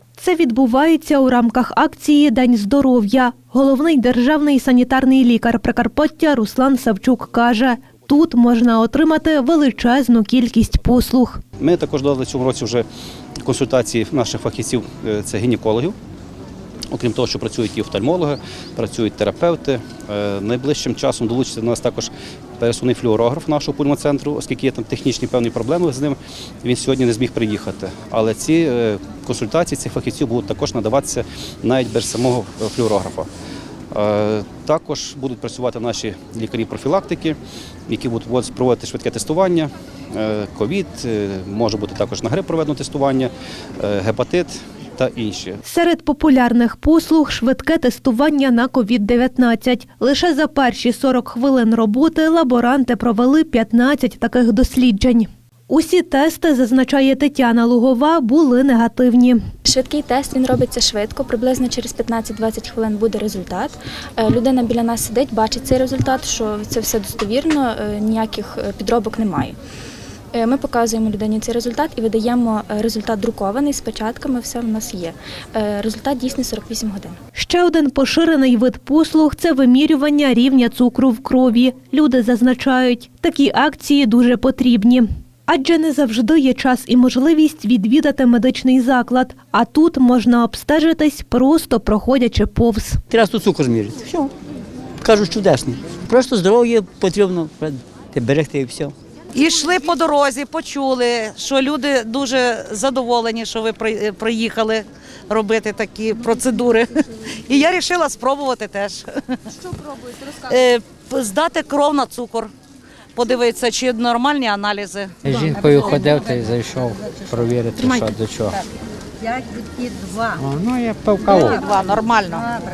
Це відбувається у рамках акції День здоров'я. Головний державний санітарний лікар Прикарпаття Руслан Савчук каже, тут можна отримати величезну кількість послуг. Ми також додали цьому році вже консультації наших фахівців, е, це гінекологів. Окрім того, що працюють і офтальмологи, працюють терапевти. Е, Найближчим часом долучиться до нас також пересувний флюорограф нашого пульмоцентру, оскільки є там технічні певні проблеми з ним. Він сьогодні не зміг приїхати. Але ці е, консультації цих фахівців будуть також надаватися навіть без самого е, флюорографа. Також будуть працювати наші лікарі профілактики, які будуть проводити швидке тестування, ковід, може бути також на грип проведено тестування, гепатит та інші. Серед популярних послуг швидке тестування на COVID-19. Лише за перші 40 хвилин роботи лаборанти провели 15 таких досліджень. Усі тести, зазначає Тетяна Лугова, були негативні. Швидкий тест він робиться швидко, приблизно через 15-20 хвилин буде результат. Е, Людина біля нас сидить, бачить цей результат, що це все достовірно, е, ніяких е, підробок немає. Е, Ми показуємо людині цей результат і видаємо е, результат друкований з печатками, все в нас є. Е, Результат дійсний 48 годин. Ще один поширений вид послуг це вимірювання рівня цукру в крові. Люди зазначають, такі акції дуже потрібні. Адже не завжди є час і можливість відвідати медичний заклад, а тут можна обстежитись, просто проходячи повз. Треба тут цукор зміряти. Все. Кажуть, чудесний. Просто здоров'я потрібно берегти і все. І йшли по дорозі, почули, що люди дуже задоволені, що ви приїхали робити такі процедури. І я вирішила спробувати теж. Що пробуєте? Здати кров на цукор, подивитися, чи нормальні аналізи. Жінкою ходив та й зайшов провірити, що до чого. П'ять і два. Ну, я пив каву. Два, нормально.